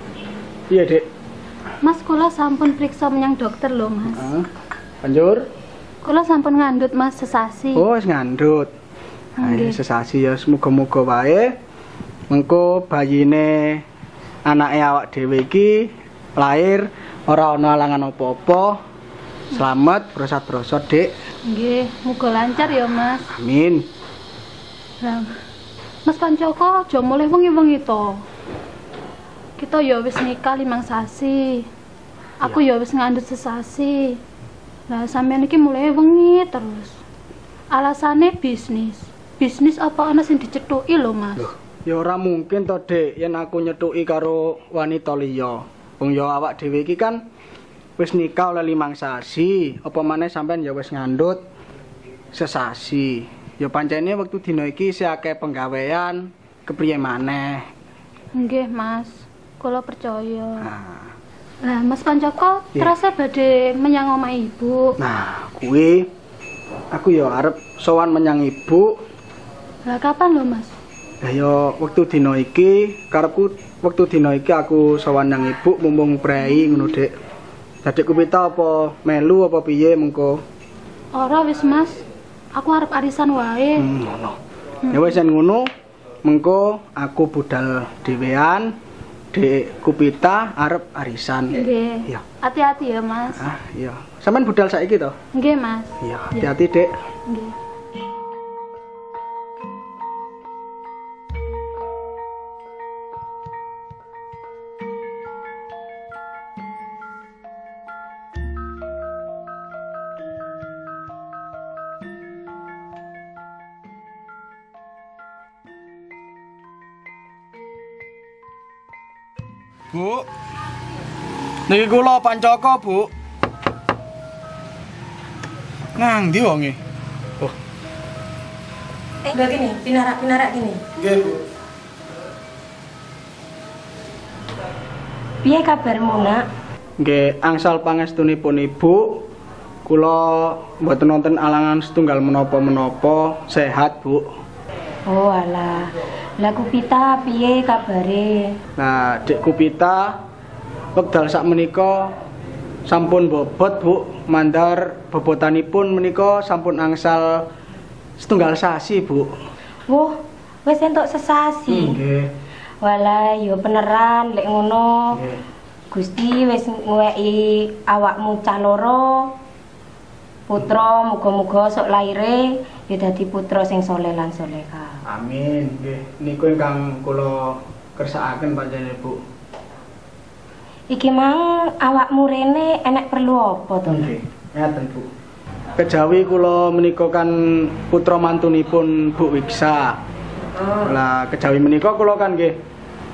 Iya, Dek. Mas kula sampun periksa menyang dokter lho, Mas. Heeh. Banjur, Kula sampun ngandut Mas sesasi. oh wis ngandhut. Nggih. Ayo sesasi ya muga-muga wae. Engko bayine anake awak dhewe iki lahir ora ana alangan apa-apa. Selamat brosot-brosot, Dek. Nggih, muga lancar ya, Mas. Amin. Lah, Mas Pancoko aja mulai wengi-wengi to. Kita ya wis nikah limang sasi. Aku ya wis ngandut sesasi. Lah sampean iki mulai wengi terus. Alasane bisnis. Bisnis apa ana sing dicetuki lho, Mas? Ya ora mungkin to, Dek, yen aku nyetuki karo wanita liya. Wong ya awak dhewe iki kan wis nikah oleh limang sasi, apa maneh sampean ya wis ngandhut sesasi. Ya pancene wektu dina iki isih akeh penggawean, kepriye maneh. Nggih, Mas. Kula percaya. Nah, Lah, Mas Pancoko Iya. terasa badhe menyang omah Ibu. nah kuwi aku ya arep sowan menyang ibu. Lah kapan lho, Mas? Lah ya wektu dina iki karepku wektu dina iki aku sowan nang ibu mumpung prei ngono, Dik. Dadi kupita apa melu apa piye mengko? Ora wis, Mas. Aku arep arisan wae. Hmm, ngono. Ya wis yen ngono, mengko aku budal dhewean, Dek Kupita arep arisan. Nggih. Iya. Hati-hati ya, Mas. Ah, iya. Sampeyan budal saiki to? Nggih, Mas. Iya, hati-hati, Dek. Nggih. Bu. Niki kula Pancaka, Bu. Nang ndi wonge? Oh, Enggak Eh, gini, pinarak-pinarak gini. nggih, Bu. Piye kabarmu, Nak? Nggih, angsal pangestunipun Ibu, kula mboten nonton alangan setunggal menapa-menapa, sehat, Bu. Oh, alah. Lah Kupita piye kabare? Nah, Dek Kupita wekdal sak menika sampun bobot, Bu. Mandar bobotanipun menika sampun angsal setunggal sasi, Bu. Wah, wis entuk sesasi. Hmm, Nggih. Walah, yo beneran lek ngono. nggih. Gusti wis ngweki awakmu cah loro. Putra muga-muga sok laire ya dadi putra sing soleh lan soleha. Amin. Nggih. Niku ingkang kula kersakaken panjenengan, Bu. Iki mang awakmu rene enek perlu apa to? Nak? Nggih. Ngaten, Bu. Kejawi kula menika kan putra mantunipun Bu Wiksa. Lah kejawi menika kula kan nggih